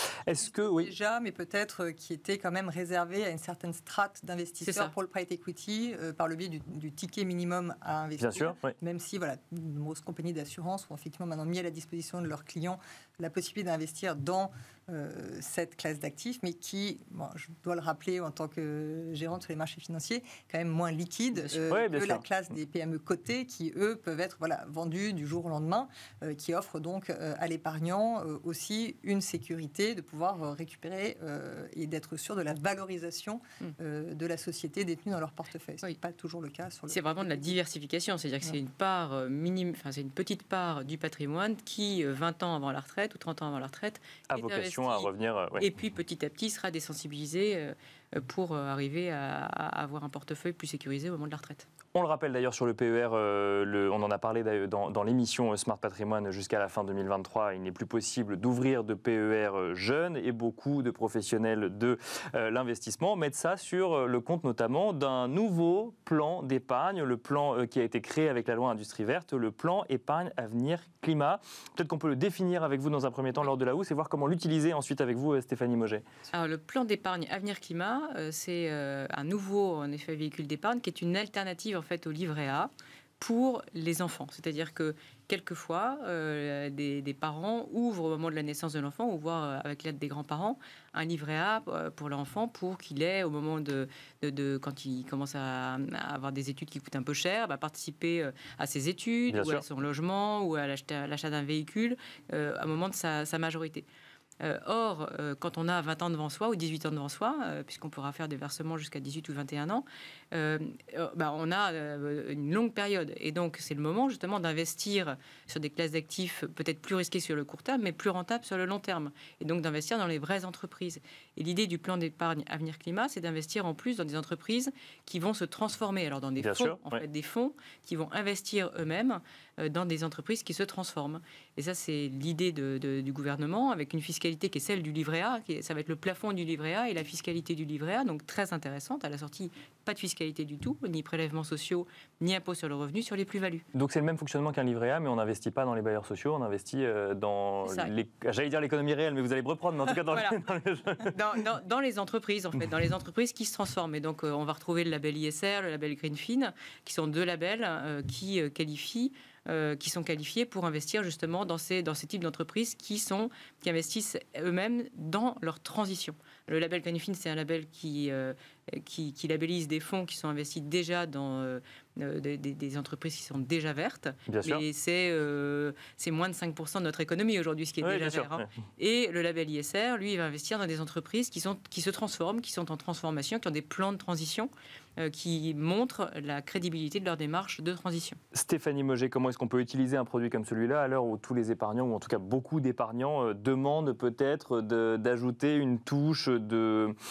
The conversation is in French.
Est-ce que oui Déjà, mais peut-être euh, qui était quand même réservé à une certaine strate d'investisseurs pour le private equity euh, par le biais du, ticket minimum à investir. Bien sûr, Même si voilà, de nombreuses compagnies d'assurance ont effectivement maintenant mis à la disposition de leurs clients la possibilité d'investir dans cette classe d'actifs, mais qui, je dois le rappeler en tant que gérante sur les marchés financiers, quand même moins liquide que la classe des PME cotées, qui eux peuvent être voilà, vendus du jour au lendemain, qui offrent donc à l'épargnant aussi une sécurité de pouvoir récupérer et d'être sûr de la valorisation hmm. de la société détenue dans leur portefeuille. Ce n'est pas toujours le cas sur le. C'est vraiment de la diversification, c'est-à-dire que c'est une part minime, enfin c'est une petite part du patrimoine qui, 20 ans avant la retraite ou 30 ans avant la retraite, a vocation à revenir. Euh, Et puis petit à petit sera désensibilisé euh, pour euh, arriver à, avoir un portefeuille plus sécurisé au moment de la retraite. On le rappelle d'ailleurs sur le PER, euh, on en a parlé dans, l'émission Smart Patrimoine jusqu'à la fin 2023. Il n'est plus possible d'ouvrir de PER jeunes et beaucoup de professionnels de l'investissement mettent ça sur le compte notamment d'un nouveau plan d'épargne, le plan qui a été créé avec la loi Industrie Verte, le plan épargne avenir climat. Peut-être qu'on peut le définir avec vous dans un premier temps lors de la housse et voir comment l'utiliser ensuite avec vous, Stéphanie Moget. Alors le plan d'épargne avenir climat, euh, c'est euh, un nouveau véhicule d'épargne qui est une alternative fait au livret A pour les enfants. C'est-à-dire que quelquefois, euh, des, parents ouvrent au moment de la naissance de l'enfant, ou voire avec l'aide des grands-parents, un livret A pour l'enfant pour qu'il ait, au moment de, de, quand il commence à, avoir des études qui coûtent un peu cher, bah, participer à ses études, ou à son logement, ou à l'achat d'un véhicule, un moment de sa majorité. Euh, or, euh, quand on a 20 ans devant soi ou 18 ans devant soi, euh, puisqu'on pourra faire des versements jusqu'à 18 ou 21 ans, bah, on a une longue période. Et donc, c'est le moment justement d'investir sur des classes d'actifs peut-être plus risquées sur le court terme, mais plus rentables sur le long terme. Et donc d'investir dans les vraies entreprises. Et l'idée du plan d'épargne Avenir Climat, c'est d'investir en plus dans des entreprises qui vont se transformer. Alors dans des fonds, en fait, des fonds qui vont investir eux-mêmes dans des entreprises qui se transforment. Et ça, c'est l'idée du gouvernement avec une fiscalité qui est celle du livret A. Qui ça va être le plafond du livret A et la fiscalité du livret A, donc très intéressante. À la sortie, pas de fiscalité du tout, ni prélèvements sociaux, ni impôt sur le revenu sur les plus-values. Donc c'est le même fonctionnement qu'un livret A, mais on n'investit pas dans les bailleurs sociaux, on investit euh, dans, les, j'allais dire l'économie réelle, mais vous allez me reprendre, mais en tout cas dans, les, dans, dans, les entreprises, en fait, dans les entreprises qui se transforment. Et donc euh, on va retrouver le label ISR, le label Greenfin, qui sont deux labels euh, qui qualifient euh, qui sont qualifiés pour investir justement dans ces, dans ces types d'entreprises qui, sont, qui investissent eux-mêmes dans leur transition. Le label Canifin, c'est un label qui, euh, qui, qui, labellise des fonds qui sont investis déjà dans euh, des, des, entreprises qui sont déjà vertes. Bien mais c'est moins de 5% de notre économie aujourd'hui, ce qui est déjà vert. Hein. Et le label ISR, lui, il va investir dans des entreprises qui, sont, qui se transforment, qui sont en transformation, qui ont des plans de transition euh, qui montrent la crédibilité de leur démarche de transition. Stéphanie Moget, comment est-ce qu'on peut utiliser un produit comme celui-là à l'heure où tous les épargnants, ou en tout cas beaucoup d'épargnants, euh, demandent peut-être d'ajouter une touche de,